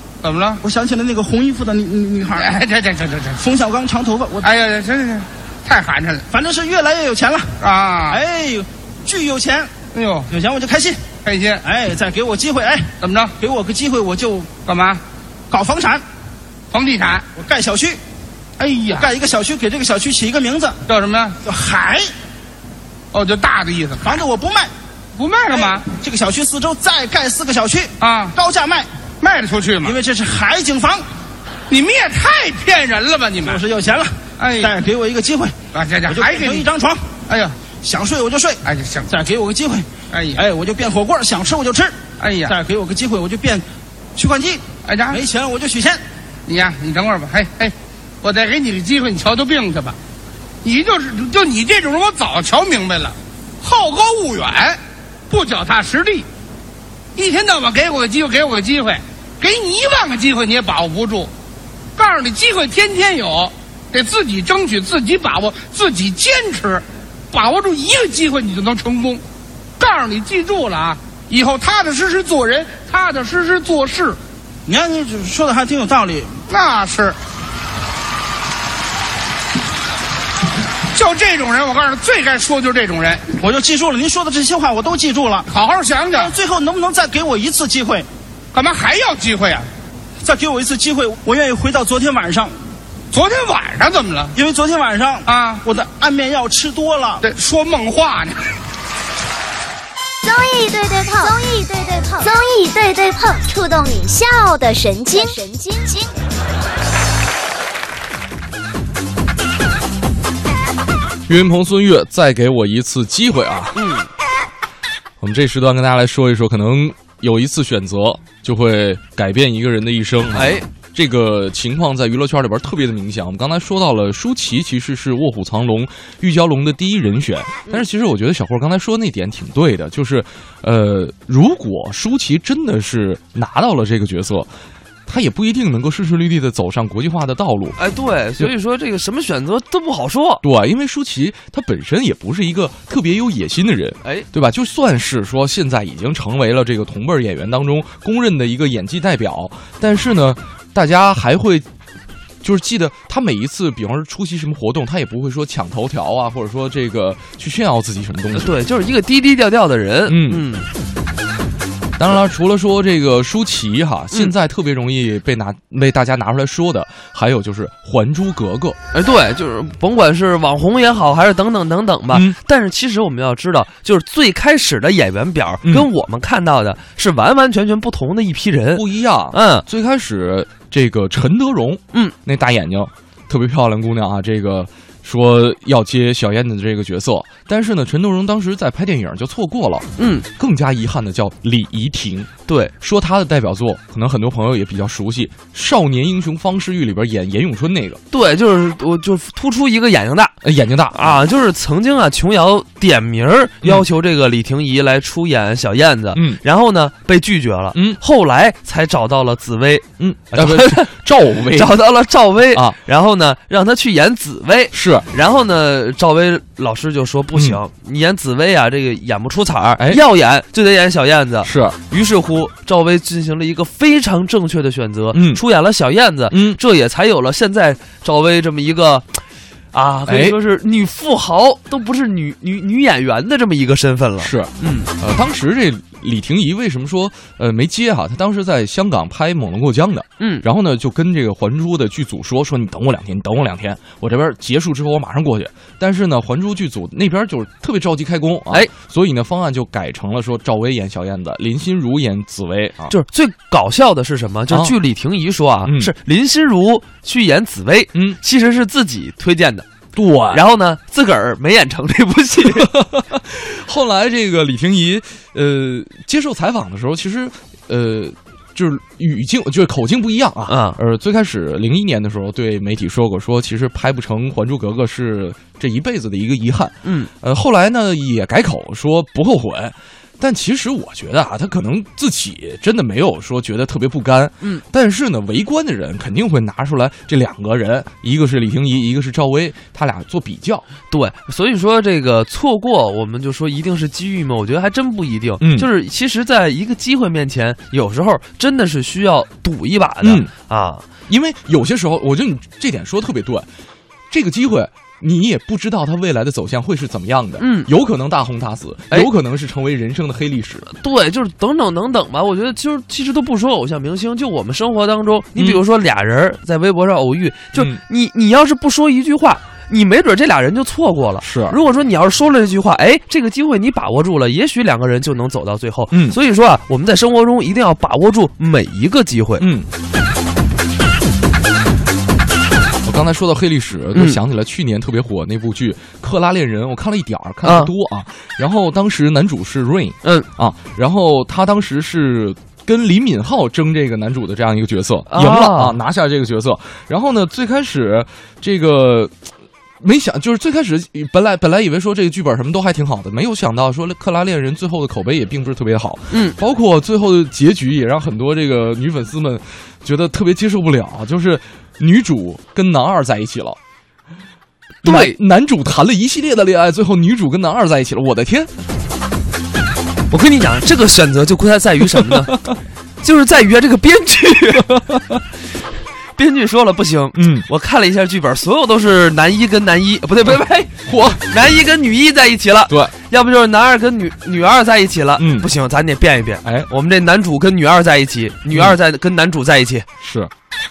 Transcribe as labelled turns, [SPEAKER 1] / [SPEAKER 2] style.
[SPEAKER 1] 怎么 了？
[SPEAKER 2] 我想起了那个红衣服的女女女孩儿，
[SPEAKER 1] 哎，这这这这这，
[SPEAKER 2] 冯小刚长头发，我
[SPEAKER 1] 哎呀，这这这太寒碜了
[SPEAKER 2] 反正是越来越有钱了。
[SPEAKER 1] 啊！哎
[SPEAKER 2] 哎呦，巨有钱，
[SPEAKER 1] 呦，
[SPEAKER 2] 有钱我就开心。
[SPEAKER 1] 开心，
[SPEAKER 2] 哎，再给我机会，哎，
[SPEAKER 1] 怎么着？
[SPEAKER 2] 给我个机会我就
[SPEAKER 1] 干嘛？
[SPEAKER 2] 搞房产，
[SPEAKER 1] 房地产？
[SPEAKER 2] 我盖小区，
[SPEAKER 1] 哎呀，
[SPEAKER 2] 盖一个小区，给这个小区起一个名字
[SPEAKER 1] 叫什么呀？
[SPEAKER 2] 叫海，
[SPEAKER 1] 哦，就大的意思，
[SPEAKER 2] 房子我不卖，
[SPEAKER 1] 不卖干嘛
[SPEAKER 2] 哎？这个小区四周再盖四个小区，
[SPEAKER 1] 啊，
[SPEAKER 2] 高价卖，
[SPEAKER 1] 卖得出去吗
[SPEAKER 2] 因？为这是海景房。
[SPEAKER 1] 你们也太骗人了吧！你
[SPEAKER 2] 就
[SPEAKER 1] 们，
[SPEAKER 2] 是有钱了，
[SPEAKER 1] 哎呀，
[SPEAKER 2] 再给我一个机会，
[SPEAKER 1] 啊，这这
[SPEAKER 2] 我就
[SPEAKER 1] 还
[SPEAKER 2] 变
[SPEAKER 1] 给
[SPEAKER 2] 成一
[SPEAKER 1] 你，
[SPEAKER 2] 张床，
[SPEAKER 1] 哎呀，
[SPEAKER 2] 想睡我就睡。
[SPEAKER 1] 哎呀，行，
[SPEAKER 2] 再给我个机会，
[SPEAKER 1] 哎呀，
[SPEAKER 2] 哎，我就变火锅，想吃我就吃。
[SPEAKER 1] 哎呀，
[SPEAKER 2] 再给我个机会，我就变取款机，
[SPEAKER 1] 哎呀，
[SPEAKER 2] 没钱我就取钱。
[SPEAKER 1] 你呀，你等会儿吧，嘿嘿，我再给你个机会，你瞧瞧病去吧。你就是就你这种人，我早瞧明白了，好高骛远，不脚踏实地，一天到晚给我个机会，给我个机会，给你一万个机会你也把握不住。告诉你，机会天天有，得自己争取，自己把握，自己坚持，把握住一个机会，你就能成功。告诉你，记住了啊，以后踏踏实实做人，踏踏实实做事，
[SPEAKER 2] 你看，你说的还挺有道理。
[SPEAKER 1] 那是。就这种人，我告诉你，最该说就是这种人。
[SPEAKER 2] 我就记住了您说的这些话，我都记住了。
[SPEAKER 1] 好好想
[SPEAKER 2] 但
[SPEAKER 1] 想
[SPEAKER 2] 是，最后能不能再给我一次机会？
[SPEAKER 1] 干嘛还要机会啊？
[SPEAKER 2] 再给我一次机会，我愿意回到昨天晚上，
[SPEAKER 1] 昨天晚上怎么了？
[SPEAKER 2] 因为昨天晚上
[SPEAKER 1] 啊
[SPEAKER 2] 我的安眠药吃多了。
[SPEAKER 1] 这说梦话呢。
[SPEAKER 3] 综艺对对碰，综艺对对碰，综艺对对碰，触动你笑的神经，神经经。
[SPEAKER 4] 岳云鹏、孙越，再给我一次机会啊！嗯，我们这时段跟大家来说一说，可能有一次选择就会改变一个人的一生、啊。
[SPEAKER 5] 哎，
[SPEAKER 4] 这个情况在娱乐圈里边特别的明显。我们刚才说到了舒淇，其实是《卧虎藏龙》《玉娇龙》的第一人选，但是其实我觉得小霍刚才说那点挺对的，就是，呃，如果舒淇真的是拿到了这个角色，她也不一定能够顺顺利利的走上国际化的道路。
[SPEAKER 5] 哎，对，所以说这个什么选择都不好说。
[SPEAKER 4] 对，因为舒淇她本身也不是一个特别有野心的人，
[SPEAKER 5] 哎，
[SPEAKER 4] 对吧？就算是说现在已经成为了这个同辈儿演员当中公认的一个演技代表，但是呢，大家还会。就是记得他每一次，比方说出席什么活动，他也不会说抢头条啊，或者说
[SPEAKER 5] 呃
[SPEAKER 4] 这个去炫耀自己什么东西。
[SPEAKER 5] 对，就是一个低低调调的人。
[SPEAKER 4] 嗯
[SPEAKER 5] 嗯，
[SPEAKER 4] 当然了，除了说这个舒淇哈，现在特别容易被拿被大家拿出来说的，还有就是《还珠格格》。
[SPEAKER 5] 哎，对，就是甭管是网红也好，还是等等等等吧。
[SPEAKER 4] 嗯
[SPEAKER 5] 但是其实我们要知道，就是最开始的演员表
[SPEAKER 4] 嗯
[SPEAKER 5] 跟我们看到的是完完全全不同的一批人。
[SPEAKER 4] 不一样。
[SPEAKER 5] 嗯，
[SPEAKER 4] 最开始这个陈德容，
[SPEAKER 5] 嗯，
[SPEAKER 4] 那大眼睛，特别漂亮姑娘啊，这个说要接小燕子这个角色，但是呢，陈德容当时在拍电影就错过了。
[SPEAKER 5] 嗯，
[SPEAKER 4] 更加遗憾的叫李怡婷，
[SPEAKER 5] 对，
[SPEAKER 4] 说她的代表作，可能很多朋友也比较熟悉，《少年英雄方世玉》里边演严咏春那个，
[SPEAKER 5] 对，就是我就突出一个眼睛大
[SPEAKER 4] 呃眼睛大啊，
[SPEAKER 5] 啊，就是曾经啊，琼瑶点名儿要求这个李婷宜来出演小燕子，
[SPEAKER 4] 嗯
[SPEAKER 5] 然后呢被拒绝了，
[SPEAKER 4] 嗯
[SPEAKER 5] 后来才找到了紫薇，
[SPEAKER 4] 嗯，啊不是赵薇
[SPEAKER 5] 找到了赵薇
[SPEAKER 4] 啊，
[SPEAKER 5] 然后呢让她去演紫薇，
[SPEAKER 4] 是
[SPEAKER 5] 然后呢，赵薇老师就说不行，你演紫薇啊，这个演不出彩儿，
[SPEAKER 4] 嗯哎
[SPEAKER 5] 要演就得演小燕子。
[SPEAKER 4] 是，
[SPEAKER 5] 于是乎，赵薇进行了一个非常正确的选择，
[SPEAKER 4] 嗯
[SPEAKER 5] 出演了小燕子，
[SPEAKER 4] 嗯
[SPEAKER 5] 这也才有了现在赵薇这么一个。啊，可
[SPEAKER 4] 哎
[SPEAKER 5] 以说是女富豪都不是女女女演员的这么一个身份了。
[SPEAKER 4] 是，
[SPEAKER 5] 嗯，
[SPEAKER 4] 呃，当时这李婷宜为什么说呃没接哈、她当时在香港拍《猛龙过江》的，
[SPEAKER 5] 嗯
[SPEAKER 4] 然后呢就跟这个《还珠》的剧组说说你等我两天，你等我两天，我这边结束之后我马上过去。但是呢，《还珠》剧组那边就是特别着急开工啊，
[SPEAKER 5] 哎，
[SPEAKER 4] 所以呢方案就改成了说赵薇演小燕子，林心如演紫薇啊，
[SPEAKER 5] 就是最搞笑的是什么？就是
[SPEAKER 4] 啊
[SPEAKER 5] 据李婷宜说啊，
[SPEAKER 4] 嗯
[SPEAKER 5] 是林心如去演紫薇，
[SPEAKER 4] 嗯，哎
[SPEAKER 5] 其实是自己推荐的，
[SPEAKER 4] 对。
[SPEAKER 5] 然后呢，自个儿没演成这部 戏。
[SPEAKER 4] 后来这个李婷宜呃接受采访的时候，其实呃。就是语境，就是口径不一样啊。
[SPEAKER 5] 啊
[SPEAKER 4] 呃，最开始零一年的时候对媒体说过，说其实拍不成《还珠格格》是这一辈子的一个遗憾。
[SPEAKER 5] 嗯，
[SPEAKER 4] 呃，后来呢也改口说不后悔，但其实我觉得啊，他可能自己真的没有说觉得特别不甘。
[SPEAKER 5] 嗯，
[SPEAKER 4] 但是呢，围观的人肯定会拿出来这两个人，一个是李婷宜，一个是赵薇，他俩做比较。
[SPEAKER 5] 对，所以说这个错过，我们就说一定是机遇吗？我觉得还真不一定。
[SPEAKER 4] 嗯
[SPEAKER 5] 就是其实，在一个机会面前，有时候真的是需要赌一把的、
[SPEAKER 4] 嗯
[SPEAKER 5] 啊。
[SPEAKER 4] 因为有些时候，我觉得你这点说得特别对，这个机会。你也不知道它未来的走向会是怎么样的，
[SPEAKER 5] 嗯
[SPEAKER 4] 有可能大红大紫，
[SPEAKER 5] 哎
[SPEAKER 4] 有可能是成为人生的黑历史。
[SPEAKER 5] 对，就是等等等等吧。我觉得其实其实都不说偶像明星，就我们生活当中，你
[SPEAKER 4] 嗯
[SPEAKER 5] 比如说俩人儿在微博上偶遇，就
[SPEAKER 4] 嗯
[SPEAKER 5] 你你要是不说一句话，你没准这俩人就错过了。
[SPEAKER 4] 是
[SPEAKER 5] 如果说你要是说了这句话，哎，这个机会你把握住了，也许两个人就能走到最后。
[SPEAKER 4] 嗯
[SPEAKER 5] 所以说啊，我们在生活中一定要把握住每一个机会。
[SPEAKER 4] 嗯。我刚才说到黑历史，就
[SPEAKER 5] 嗯
[SPEAKER 4] 想起来去年特别火那部剧《克拉恋人》，我看了一点儿，看的不多啊。然后当时男主是 Rain
[SPEAKER 5] 嗯
[SPEAKER 4] 啊，然后他当时是跟李敏镐争这个男主的这样一个角色，
[SPEAKER 5] 啊
[SPEAKER 4] 赢了啊，拿下这个角色。然后呢，最开始这个。没想，就是最开始本来本来以为说这个剧本什么都还挺好的，没有想到说《克拉恋人》最后的口碑也并不是特别好，
[SPEAKER 5] 嗯，
[SPEAKER 4] 包括最后的结局也让很多这个女粉丝们觉得特别接受不了，就是女主跟男二在一起了。
[SPEAKER 5] 对
[SPEAKER 4] 男，男主谈了一系列的恋爱，最后女主跟男二在一起了。我的天，
[SPEAKER 5] 我跟你讲，这个选择就它在于什么呢？ 就是在于啊这个编剧， 编剧说了不行。
[SPEAKER 4] 嗯，
[SPEAKER 5] 我看了一下剧本，所有都是男一跟男一，呃不对，不对，不对，
[SPEAKER 4] 嚯，
[SPEAKER 5] 男一跟女一在一起了，
[SPEAKER 4] 对，
[SPEAKER 5] 要不就是男二跟女女二在一起了。
[SPEAKER 4] 嗯
[SPEAKER 5] 不行，咱得变一变。
[SPEAKER 4] 哎，
[SPEAKER 5] 我们这男主跟女二在一起，女二在、跟男主在一起。
[SPEAKER 4] 是，